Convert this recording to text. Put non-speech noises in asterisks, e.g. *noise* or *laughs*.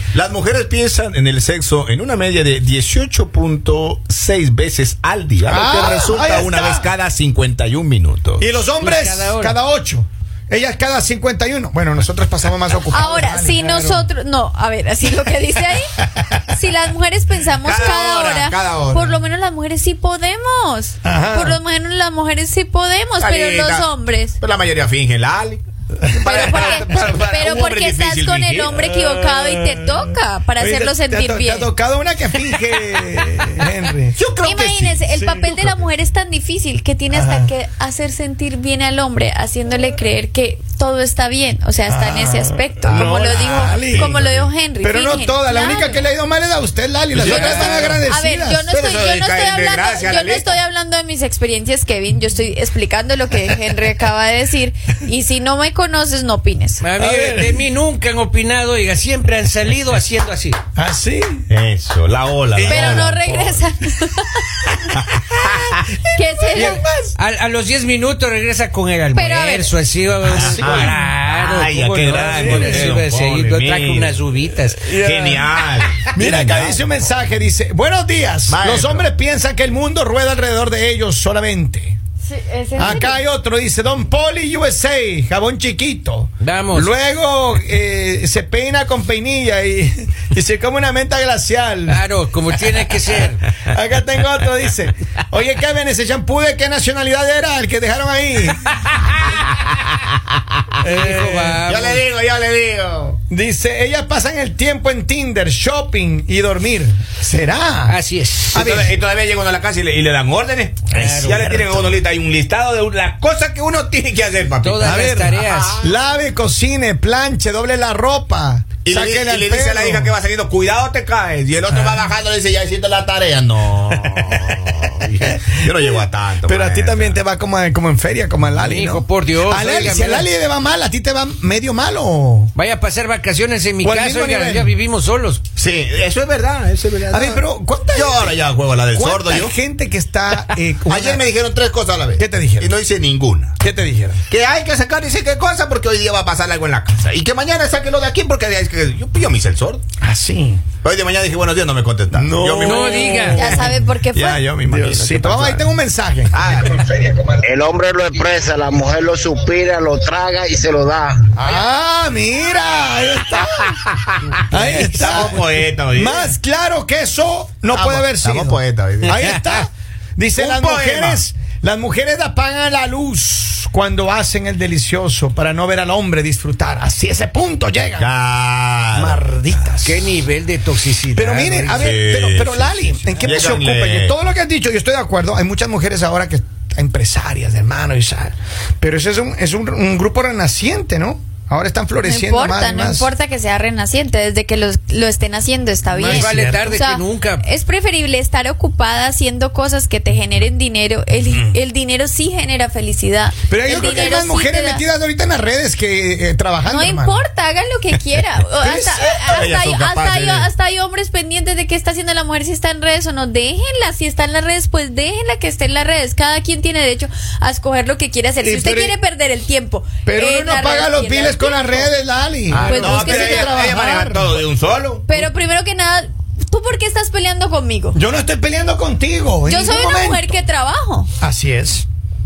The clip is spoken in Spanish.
Las mujeres piensan en el sexo en una media de 18.6 veces al día, lo Ah, que ahí resulta está. una vez cada 51 minutos. y los hombres, Y cada cada, hora. ocho. Ellas cada 51. Bueno, nosotros pasamos más ocupados. Ahora, si nosotros, no, a ver, así lo que dice ahí, si las mujeres pensamos cada, Cada hora, hora, cada hora. por lo menos las mujeres sí podemos. Ajá. Por lo menos las mujeres sí podemos, pero los Carita, hombres. Pero la mayoría fingen, Lali. *laughs* Pero porque, pero un hombre porque es estás difícil con el fingir. hombre equivocado y te toca para Oye, hacerlo te- te ha sentir to- bien. Te ha tocado una que *laughs* finge, Henry. Yo creo que sí. Imagínense, el Sí, papel yo de creo la mujer es tan difícil que tiene hasta que hacer sentir bien al hombre, haciéndole creer que todo está bien, o sea, hasta en ese aspecto, Ah, como no, lo dijo, Lali. como lo dijo Henry. Pero no fingen, toda, la claro. única que le ha ido mal es a usted, Lali. Las Yo otras no están estoy- agradecidas. A ver, yo no Pero estoy, eso yo no cae estoy en hablando, desgracia, yo no Lalita. estoy hablando de mis experiencias, Kevin. Yo estoy explicando lo que *laughs* Henry acaba de decir. Y si no me conoces, no opines. A mí, A ver. de mí nunca han opinado, oiga, siempre han salido haciendo así. ¿Ah, sí? Eso, la ola. la Pero ola. no regresan. *laughs* ¿Qué *laughs* será? A, a los 10 minutos regresa con el Pero a ver. almuerzo, así. sí. Claro, Ay, ¿cómo a qué no? grande, Así, Leo, así, pobre, yo traje mira. unas uvitas. Genial. Mira, acá Genial. dice un mensaje, dice, buenos días. Maestro. Los hombres piensan que el mundo rueda alrededor de ellos solamente. Sí, ¿es en Acá hay otro, dice Don Poli USA, jabón chiquito. Vamos. Luego eh, se peina con peinilla y, *laughs* y se come una menta glacial. *laughs* Claro, como tiene que ser. Acá tengo otro, dice. Oye, Kevin, ese champú de qué nacionalidad era el que dejaron ahí. Hijo, *laughs* *laughs* vamos. Yo le digo, yo le digo. Dice, ellas pasan el tiempo en Tinder, shopping y dormir. ¿Será? Así es. Y toda- y todavía llega uno a la casa y le, y le dan órdenes. Claro. ya le tienen a uno lista. Hay un listado de un- las cosas que uno tiene que hacer, papi. Todas A las ver. Ah. tareas. Lave, cocine, planche, doble la ropa. Y le, Sáquenle y al Ah. le dice a la perro. hija que va saliendo, cuidado te caes. Y el otro va bajando y le dice, ya hiciste la *laughs* tarea. No. Yo no llego a tanto. Pero a ti maestra. también te va como, en- como en feria, como al Lali. Hijo, ¿no? por Dios, Al Lali, oiga, si al mira. Lali le va mal, a ti te va medio malo. Vaya a pasar vacaciones en mi O al casa, mismo oiga, nivel. ya vivimos solos. Sí, eso es verdad, eso es verdad. A ver, pero ¿cuánta Yo gente- ahora ya juego a la del sordo ¿Cuánta yo. gente que está. eh, con *laughs* Ayer una- me dijeron tres cosas a la vez. ¿Qué te dijeron? Y no hice ninguna. ¿Qué te dijeron? Que hay que sacar, dice qué cosa, porque hoy día va a pasar algo en la casa. Y que mañana sáquelo de aquí, porque hay que- yo, yo me hice el sordo. Así. Hoy de mañana dije, buenos días, no me contestaron. No. Yo me No imagino- diga. Ya sabe por qué fue. Ya, yo me imagino. Diosito. Vamos, ahí tengo un mensaje. Ah, El hombre lo expresa, la mujer lo suspira, lo traga y se lo da. Ah, mira, ahí está. Ahí está. Estamos poetas, oye. Más claro que eso no Estamos- puede haber sido. estamos poetas, oye. Ahí está. Dice Un las poema. mujeres, las mujeres apagan la luz cuando hacen el delicioso para no ver al hombre disfrutar. Así ese punto llega. claro. Marditas. Qué nivel de toxicidad. Pero miren, a oiga. ver, Sí, pero, pero sí, Lali, sí, sí. ¿en qué Llegan se ocupa? le- Que Todo lo que has dicho, yo estoy de acuerdo. Hay muchas mujeres ahora que empresarias, hermano, y sal. Pero ese es un, es un, un grupo renaciente, ¿no? Ahora están No floreciendo importa, más y no más. importa que sea renaciente, desde que los- lo estén haciendo está Más bien. vale Cierto. tarde que nunca. Es preferible estar ocupada haciendo cosas que te generen dinero. El, el dinero sí genera felicidad. Pero yo El creo que hay dinero más sí mujeres te da- metidas ahorita en las redes que eh, trabajando. No hermano. importa, hagan lo *laughs* que quiera. O Pero es hasta, cierto, hasta ellas hay, son hasta capaces hay- de- hasta hay hombres pendientes de qué está haciendo la mujer, si está en redes o no. Déjenla, si está en las redes, pues déjenla que esté en las redes. Cada quien tiene derecho a escoger lo que quiere hacer. Sí, Si usted pero- quiere perder el tiempo. eh, Pero en uno no las paga redes, los pierda piles el con las tiempo. redes, Lali. Ah, Pues no, búsquese pero que ella, ella maneja trabajar. todo de un solo. Pero primero que nada, ¿tú por qué estás peleando conmigo? Yo no estoy peleando contigo. en Yo soy ningún una momento. mujer que trabajo. Así es.